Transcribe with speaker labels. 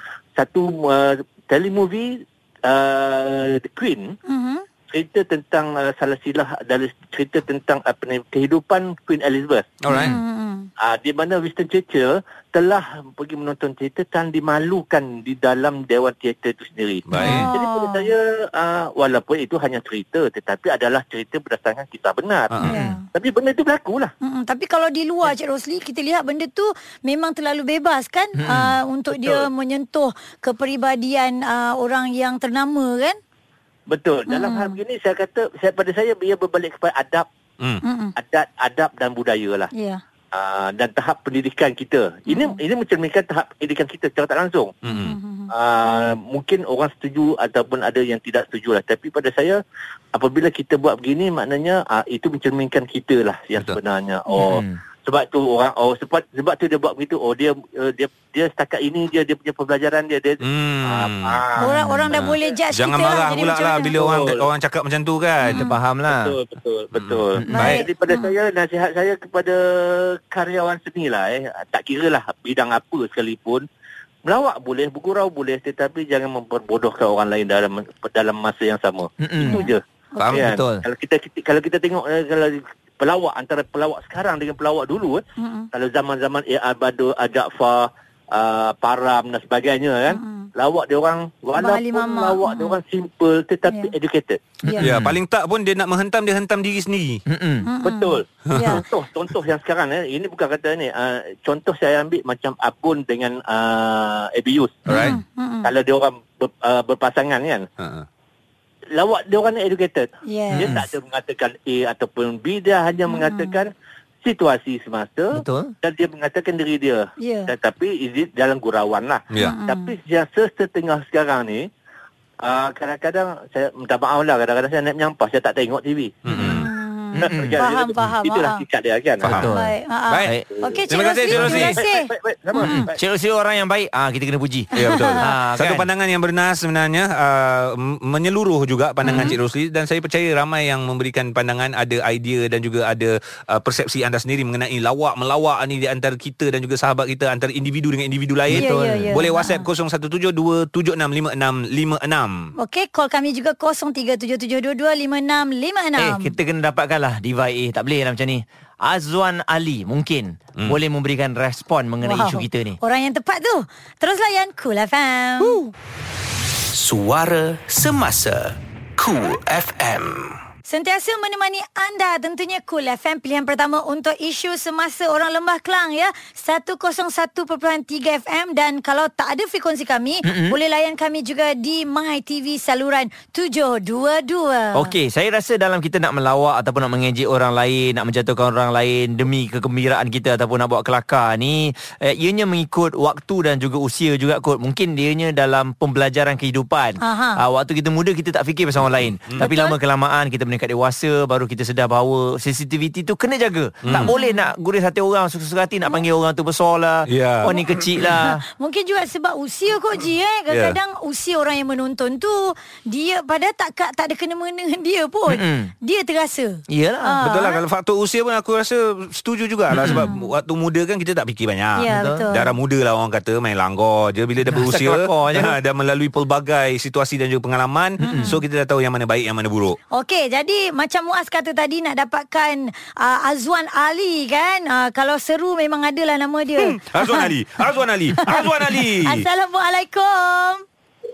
Speaker 1: satu uh, telemovie uh, The Queen
Speaker 2: Mhm.
Speaker 1: cerita tentang uh, salah silah dari cerita tentang apa ni kehidupan Queen Elizabeth.
Speaker 3: Alright.
Speaker 2: Mm-mm.
Speaker 1: Uh, di mana Winston Churchill telah pergi menonton teater dan dimalukan di dalam dewan teater itu sendiri.
Speaker 3: Baik.
Speaker 1: Jadi pada saya uh, walaupun itu hanya cerita tetapi adalah cerita berdasarkan kisah benar.
Speaker 3: Ha.
Speaker 2: Ya.
Speaker 1: Tapi benda itu berlaku lah.
Speaker 2: Mm-mm, tapi kalau di luar Cik Rosli kita lihat benda tu memang terlalu bebas kan
Speaker 4: Mm-mm.
Speaker 2: uh, untuk
Speaker 1: Betul.
Speaker 2: dia menyentuh kepribadian uh, orang yang ternama kan.
Speaker 1: Betul. Dalam
Speaker 2: Hmm.
Speaker 1: hal begini saya kata saya pada saya ia berbalik kepada adab,
Speaker 3: Mm.
Speaker 2: Mm-mm.
Speaker 1: adat, adab dan budaya lah.
Speaker 2: Ya.
Speaker 1: Uh, dan tahap pendidikan kita. Ini ini mencerminkan tahap pendidikan kita secara tak langsung.
Speaker 3: Mm-mm.
Speaker 1: Uh, mungkin orang setuju ataupun ada yang tidak setuju lah. Tapi pada saya apabila kita buat begini maknanya uh, itu mencerminkan kita lah yang
Speaker 3: Betul.
Speaker 1: sebenarnya. Oh
Speaker 4: Hmm.
Speaker 1: Sebab tu orang oh sebab sebab tu dia buat begitu. Oh dia uh, dia dia setakat ini dia dia punya pembelajaran dia dia
Speaker 3: Hmm.
Speaker 1: ah,
Speaker 2: Orang orang dah
Speaker 3: Ah.
Speaker 2: boleh judge
Speaker 3: Jangan
Speaker 2: kita
Speaker 3: marah
Speaker 2: jadi
Speaker 3: pula lah bila orang
Speaker 1: Betul.
Speaker 3: orang cakap macam tu kan.
Speaker 4: Kita faham lah.
Speaker 1: Betul, betul, betul.
Speaker 4: Mm,
Speaker 2: baik.
Speaker 1: Jadi pada
Speaker 2: Mm.
Speaker 1: saya, nasihat saya kepada karyawan seni lah eh. Tak kira lah bidang apa sekalipun. Melawak boleh, bergurau boleh tetapi jangan memperbodohkan orang lain dalam dalam masa yang sama.
Speaker 4: Mm-mm.
Speaker 1: Itu je.
Speaker 3: Faham?
Speaker 1: Kan?
Speaker 4: Betul.
Speaker 1: Kalau kita, kita kalau kita tengok eh, kalau pelawak antara pelawak sekarang dengan pelawak dulu eh.
Speaker 2: Mm-mm.
Speaker 1: Kalau zaman-zaman A.R. Badur, Ajak-Far, uh, Param dan sebagainya kan. Lawak dia orang walaupun
Speaker 2: Ali Mamak.
Speaker 1: lawak dia orang simple tetapi
Speaker 2: Ya.
Speaker 1: educated.
Speaker 2: Ya.
Speaker 3: Ya, paling tak pun dia nak menghentam dia hentam diri sendiri.
Speaker 4: Mm-mm.
Speaker 1: Betul.
Speaker 2: Ya.
Speaker 1: Contoh contoh yang sekarang eh ini bukan kata ni uh, contoh saya ambil macam Abun dengan uh, Abius.
Speaker 3: Alright.
Speaker 2: Mm-mm.
Speaker 1: Kalau dia orang ber, uh, berpasangan kan.
Speaker 3: Ha.
Speaker 1: Lawak dia orang educated.
Speaker 2: Yes.
Speaker 1: Dia tak ada mengatakan A ataupun B dia hanya mengatakan situasi semasa
Speaker 4: Betul.
Speaker 1: dan dia mengatakan diri dia.
Speaker 2: Ya.
Speaker 1: Tetapi ini dalam gurauan lah.
Speaker 3: Ya.
Speaker 1: Tapi yang setengah sekarang ni uh, kadang-kadang saya minta maaf lah kadang-kadang saya naik menyampah saya tak tengok TV.
Speaker 2: Hmm. Faham, faham.
Speaker 1: Itulah
Speaker 2: Ah.
Speaker 1: sikap dia kan.
Speaker 3: Faham.
Speaker 4: Betul.
Speaker 2: Baik. Ha, ha.
Speaker 3: Baik.
Speaker 2: Okey, Cik
Speaker 3: Terima kasih,
Speaker 2: Rosli.
Speaker 3: Cik Rosli.
Speaker 2: Terima kasih.
Speaker 1: Baik, baik, baik. Baik.
Speaker 4: Cik Rosli orang yang baik, ah kita kena puji.
Speaker 3: Ya betul.
Speaker 4: Ha,
Speaker 3: Satu
Speaker 4: kan?
Speaker 3: pandangan yang bernas sebenarnya uh, menyeluruh juga pandangan Cik Rosli dan saya percaya ramai yang memberikan pandangan ada idea dan juga ada uh, persepsi anda sendiri mengenai lawak melawak ni di antara kita dan juga sahabat kita antara individu dengan individu lain.
Speaker 2: Ya, ya, ya.
Speaker 3: Boleh
Speaker 2: Ha.
Speaker 3: WhatsApp 0172765656.
Speaker 2: Okey, call kami juga 0377225656.
Speaker 4: Eh, kita kena dapatkanlah Diva A. Tak boleh lah macam ni. Azwan Ali mungkin hmm. boleh memberikan respon mengenai
Speaker 2: Wow.
Speaker 4: isu kita ni.
Speaker 2: Orang yang tepat tu. Terus layan Cool FM.
Speaker 5: Suara Semasa Cool FM.
Speaker 2: Sentiasa menemani anda tentunya Cool FM pilihan pertama untuk isu semasa orang Lembah Kelang ya 101.3 FM dan kalau tak ada frekuensi kami mm-hmm. boleh layan kami juga di My TV saluran 722.
Speaker 4: Okey, saya rasa dalam kita nak melawak ataupun nak mengejek orang lain, nak menjatuhkan orang lain demi kegembiraan kita ataupun nak buat kelakar ni, eh, ianya mengikut waktu dan juga usia juga kot. Mungkin dianya dalam pembelajaran kehidupan. Ah, waktu kita muda kita tak fikir pasal orang lain.
Speaker 3: Hmm.
Speaker 4: Tapi
Speaker 2: Betul.
Speaker 4: lama kelamaan kita meningkat dewasa baru kita sedar bahawa sensitivity tu kena jaga.
Speaker 3: Hmm.
Speaker 4: Tak boleh nak guris hati orang suka-suka hati nak panggil orang tu besar lah.
Speaker 3: Ya.
Speaker 4: Oh ni kecil lah.
Speaker 2: Mungkin juga sebab usia kot Ji eh. Kadang-kadang yeah. usia orang yang menonton tu dia padahal tak tak ada kena mengena dengan dia pun.
Speaker 4: Mm-mm.
Speaker 2: Dia terasa.
Speaker 4: Iyalah.
Speaker 2: Ah.
Speaker 3: Betul lah kalau faktor usia pun aku rasa setuju jugalah sebab waktu muda kan kita tak fikir banyak.
Speaker 2: Ya, betul.
Speaker 3: Darah muda lah orang kata main langgar je bila dah berusia ha, dah melalui pelbagai situasi dan juga pengalaman so kita dah tahu yang mana baik yang mana buruk.
Speaker 2: Okey, jadi macam Muaz kata tadi nak dapatkan uh, Azwan Ali kan. Uh, kalau seru memang adalah nama dia.
Speaker 3: Azwan Ali, Azwan Ali, Azwan Ali.
Speaker 2: Assalamualaikum.